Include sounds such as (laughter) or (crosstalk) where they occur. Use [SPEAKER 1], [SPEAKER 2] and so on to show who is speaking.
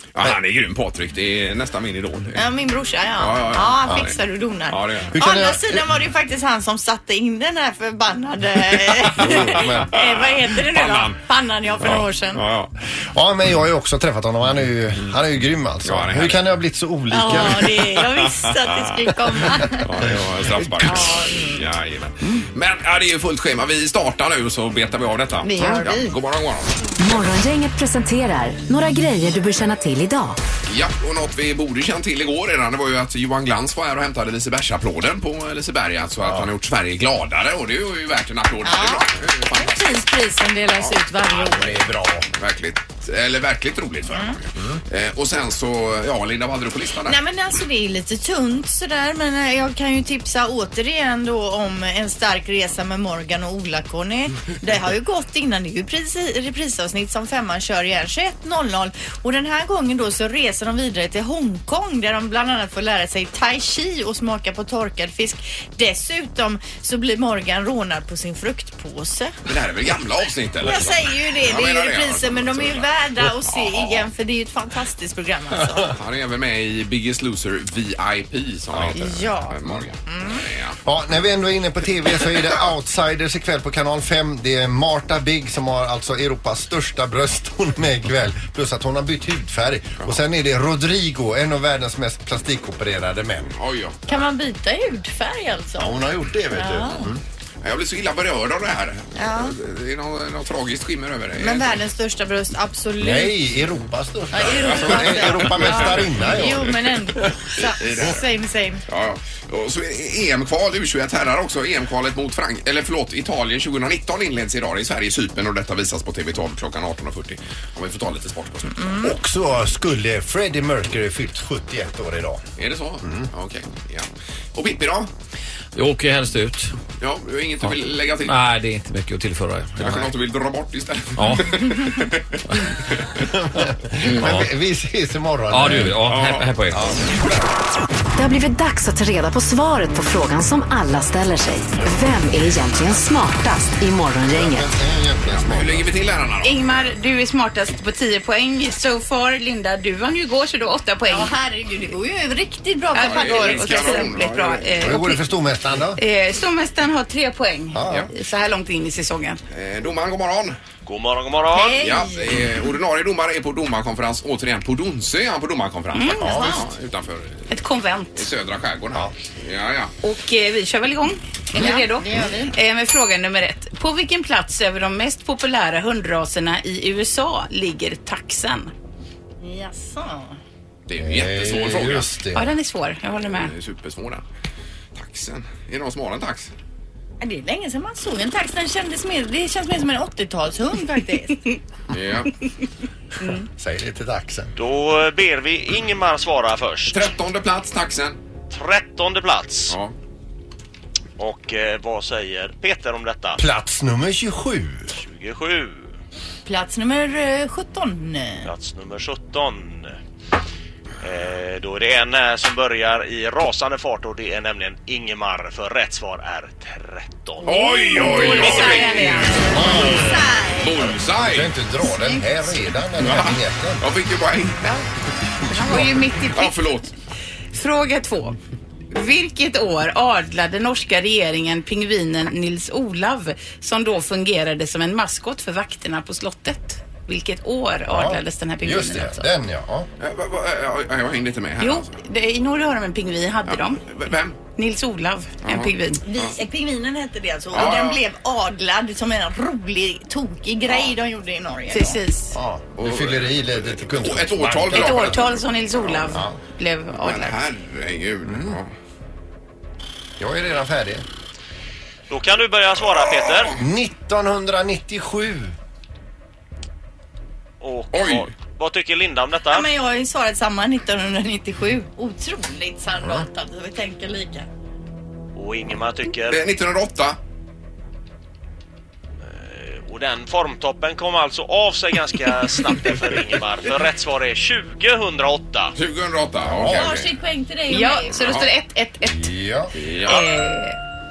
[SPEAKER 1] Ja, han är grym Patrik, det är nästan min idol.
[SPEAKER 2] Ja, min brorsa ja.
[SPEAKER 1] Ja, ja, ja. Ja,
[SPEAKER 2] han fixar
[SPEAKER 1] det-
[SPEAKER 2] och donar.
[SPEAKER 1] Ja, det gör han.
[SPEAKER 3] Hur
[SPEAKER 2] Å
[SPEAKER 3] kan
[SPEAKER 2] andra
[SPEAKER 3] jag-
[SPEAKER 2] sidan var det ju faktiskt han som satte in den här förbannade...
[SPEAKER 3] (laughs) men-
[SPEAKER 2] (laughs) eh, vad heter det nu
[SPEAKER 1] Pannan.
[SPEAKER 2] då? Pannan ja, för några år sedan.
[SPEAKER 1] Ja, ja.
[SPEAKER 3] Ja, men jag har ju också träffat honom. Han är ju, han är ju grym alltså.
[SPEAKER 1] Ja, han är
[SPEAKER 3] hur
[SPEAKER 1] härlig.
[SPEAKER 3] kan det ha blivit så olika?
[SPEAKER 2] Ja, det, jag visste att det skulle komma.
[SPEAKER 1] Ja, det var straffspark. Jajamän. Men ja, det är ju fullt schema. Vi startar nu så betar vi av detta.
[SPEAKER 2] Det gör
[SPEAKER 1] ja,
[SPEAKER 2] vi.
[SPEAKER 1] God morgon, god morgon.
[SPEAKER 4] Morgongänget presenterar några grejer du bör känna till idag.
[SPEAKER 1] Ja, och något vi borde känt till igår redan det var ju att Johan Glans var här och hämtade Lisebergsapplåden på Liseberg. Alltså att han har gjort Sverige gladare och det är ju värt en applåd. Det är bra. Det är ju fantastiskt.
[SPEAKER 2] Precis, prisen delas ut varje år.
[SPEAKER 3] Det är bra.
[SPEAKER 1] Verkligt, eller verkligt roligt för honom. Eh, och sen så, ja Linda, vad hade du på listan där?
[SPEAKER 2] Mm. Nej men alltså det är lite tunt sådär men eh, jag kan ju tipsa återigen då om En stark resa med Morgan och Ola-Conny. Det har ju gått innan, det är ju pris- reprisavsnitt som femman kör igen 21.00 och den här gången då så reser de vidare till Hongkong där de bland annat får lära sig tai chi och smaka på torkad fisk. Dessutom så blir Morgan rånad på sin fruktpåse.
[SPEAKER 1] Men det här är väl gamla avsnitt eller?
[SPEAKER 2] Jag säger ju det,
[SPEAKER 1] Jag
[SPEAKER 2] det är
[SPEAKER 1] menar
[SPEAKER 2] ju repriser
[SPEAKER 1] alltså.
[SPEAKER 2] men de är ju värda att se igen för det är ju ett fantastiskt program (laughs) alltså.
[SPEAKER 1] Han är även med i Biggest Loser VIP som han heter.
[SPEAKER 2] Ja. Mm.
[SPEAKER 1] Eh, Morgan. Ja.
[SPEAKER 3] Ja, när vi ändå är inne på TV så är det Outsiders ikväll på kanal 5. Det är Marta Big som har alltså Europas största bröst hon är med ikväll. Plus att hon har bytt hudfärg. Och sen är det Rodrigo, en av världens mest plastikopererade män.
[SPEAKER 1] Oj, ja.
[SPEAKER 2] Kan man byta hudfärg alltså?
[SPEAKER 3] Ja, hon har gjort det vet du. Mm.
[SPEAKER 1] Jag blir så illa berörd av det här.
[SPEAKER 2] Ja.
[SPEAKER 1] Det är något, något tragiskt skimmer över det.
[SPEAKER 2] Men världens största bröst, absolut.
[SPEAKER 3] Nej, Europas största.
[SPEAKER 2] Ja, Europas
[SPEAKER 3] Alltså,
[SPEAKER 2] största.
[SPEAKER 3] Europamästarinna, ja.
[SPEAKER 2] Jo, men ändå. Sa-
[SPEAKER 1] I det här.
[SPEAKER 2] Same, same.
[SPEAKER 1] Ja, ja. och så är EM-kval, U21 herrar också. EM-kvalet mot Frank eller förlåt, Italien 2019 inleds idag. Det är Sverige, Cypern och detta visas på TV12 klockan 18.40. Om vi får ta lite sport på slutet.
[SPEAKER 3] Mm. Och så skulle Freddie Mercury fyllt 71 år idag.
[SPEAKER 1] Är det så? Ja, Okej. Ja. Och Pippi då?
[SPEAKER 5] Jag åker helst ut.
[SPEAKER 1] Ja, du har inget du vill lägga till?
[SPEAKER 5] Nej, det är inte mycket att tillföra.
[SPEAKER 1] Kanske något du vill dra bort istället?
[SPEAKER 5] Ja,
[SPEAKER 1] Mm.
[SPEAKER 3] Men vi, vi ses imorgon.
[SPEAKER 5] ja det gör vi. Ja, här, här på er.
[SPEAKER 4] Det har blivit dags att ta reda på svaret på frågan som alla ställer sig. Vem är egentligen smartast i Morgongänget?
[SPEAKER 3] Det är egentligen smart.
[SPEAKER 1] (laughs) Hur lägger vi till herrarna då?
[SPEAKER 6] Ingmar, du är smartast på 10 poäng. So far, Linda, du vann ju igår så du har 8 poäng.
[SPEAKER 2] Ja, herregud, det går ju riktigt bra
[SPEAKER 6] Ja,
[SPEAKER 2] för
[SPEAKER 6] det
[SPEAKER 1] det är
[SPEAKER 6] går
[SPEAKER 2] Pandora.
[SPEAKER 1] ganska
[SPEAKER 6] otroligt
[SPEAKER 1] bra,
[SPEAKER 6] bra.
[SPEAKER 1] ja,
[SPEAKER 6] Eh,
[SPEAKER 3] Och hur går det
[SPEAKER 6] okej.
[SPEAKER 3] för stormästaren då?
[SPEAKER 6] Eh, Stormästaren har 3 poäng
[SPEAKER 3] Ja.
[SPEAKER 6] eh, så här långt in i säsongen.
[SPEAKER 1] Eh, domaren, god morgon.
[SPEAKER 7] God morgon, god morgon.
[SPEAKER 1] Ja, eh, ordinarie domare är på domarkonferens. Återigen, på Donsö är han på domarkonferens faktiskt. Ja, utanför eh,
[SPEAKER 6] Ett konvent.
[SPEAKER 1] södra skärgården. Ja, ja. ja.
[SPEAKER 6] Och eh, vi kör väl igång? Är ni
[SPEAKER 2] Ja,
[SPEAKER 6] redo?
[SPEAKER 2] det gör
[SPEAKER 6] vi. Eh, med fråga nummer ett. På vilken plats över de mest populära hundraserna i USA ligger taxen?
[SPEAKER 2] Jaså?
[SPEAKER 1] Det är en jättesvår
[SPEAKER 3] Eh,
[SPEAKER 1] fråga.
[SPEAKER 3] Just
[SPEAKER 6] Ja,
[SPEAKER 3] det.
[SPEAKER 6] den är svår. Jag håller med.
[SPEAKER 1] Den är supersvår den. Taxen. Är det någon som har en tax?
[SPEAKER 2] Det är länge sedan man såg en tax. Den kändes mer, det känns mer som en
[SPEAKER 6] (laughs)
[SPEAKER 2] 80-talshund faktiskt.
[SPEAKER 1] Ja.
[SPEAKER 3] Säg det till axeln.
[SPEAKER 7] Då eh, ber vi Ingmar svara först.
[SPEAKER 1] Trettonde plats, taxen.
[SPEAKER 7] Trettonde plats.
[SPEAKER 1] Ja.
[SPEAKER 7] Och eh, vad säger Peter om detta?
[SPEAKER 3] Plats nummer 27.
[SPEAKER 7] 27.
[SPEAKER 2] Plats nummer eh, 17.
[SPEAKER 7] Plats nummer 17. Eh, då är det en eh, som börjar i rasande fart och det är nämligen Ingemar för rätt svar är 13.
[SPEAKER 1] Oj, oj, oj!
[SPEAKER 3] Du kan
[SPEAKER 1] Bullseye!
[SPEAKER 3] inte dra den här redan, den här vinjetten.
[SPEAKER 1] Jag fick ju poäng.
[SPEAKER 6] Han var ju mitt i
[SPEAKER 1] Ja,
[SPEAKER 6] prick.
[SPEAKER 1] förlåt.
[SPEAKER 6] Fråga två. Vilket år adlade norska regeringen pingvinen Nils Olav som då fungerade som en maskot för vakterna på slottet? Vilket år adlades den här pingvinen?
[SPEAKER 3] Just det,
[SPEAKER 6] alltså?
[SPEAKER 3] den ja.
[SPEAKER 1] Eh, va- va- eh, Jag, jag hängde inte med här.
[SPEAKER 6] Jo,
[SPEAKER 1] alltså.
[SPEAKER 6] det, i norra har de en pingvin, hade
[SPEAKER 1] Ja.
[SPEAKER 6] de.
[SPEAKER 1] V- Vem?
[SPEAKER 6] Nils Olav, en pingvin.
[SPEAKER 2] Vi, eh, Pingvinen hette det alltså. Och
[SPEAKER 1] Ja,
[SPEAKER 2] den
[SPEAKER 1] ja.
[SPEAKER 2] blev adlad som en rolig, tokig grej de gjorde i Norge. då.
[SPEAKER 6] Precis.
[SPEAKER 3] ja. Du fyller i lite kunskap.
[SPEAKER 1] Ett årtal vill jag
[SPEAKER 6] Ett
[SPEAKER 1] ha på
[SPEAKER 6] årtal som Nils Olav blev
[SPEAKER 1] den.
[SPEAKER 3] Mm.
[SPEAKER 6] adlad.
[SPEAKER 1] Herregud. Ja.
[SPEAKER 3] Jag är redan färdig.
[SPEAKER 7] Då kan du börja svara Peter.
[SPEAKER 3] 1997.
[SPEAKER 7] Och
[SPEAKER 1] Oj.
[SPEAKER 7] Vad, vad tycker Linda om detta?
[SPEAKER 2] Ja, men jag har ju svarat samma 1997. Otroligt sannolikt att vi tänker lika.
[SPEAKER 7] Och Ingemar tycker...
[SPEAKER 1] Eh, 1908.
[SPEAKER 7] Och den formtoppen kom alltså av sig ganska snabbt där för Ingemar. För rätt svar är 2008.
[SPEAKER 1] 2008. okej, okej.
[SPEAKER 2] Varsitt poäng till dig och
[SPEAKER 6] Ja,
[SPEAKER 2] mig.
[SPEAKER 6] så då står det 1, 1, 1.
[SPEAKER 3] Ja.
[SPEAKER 1] Ja.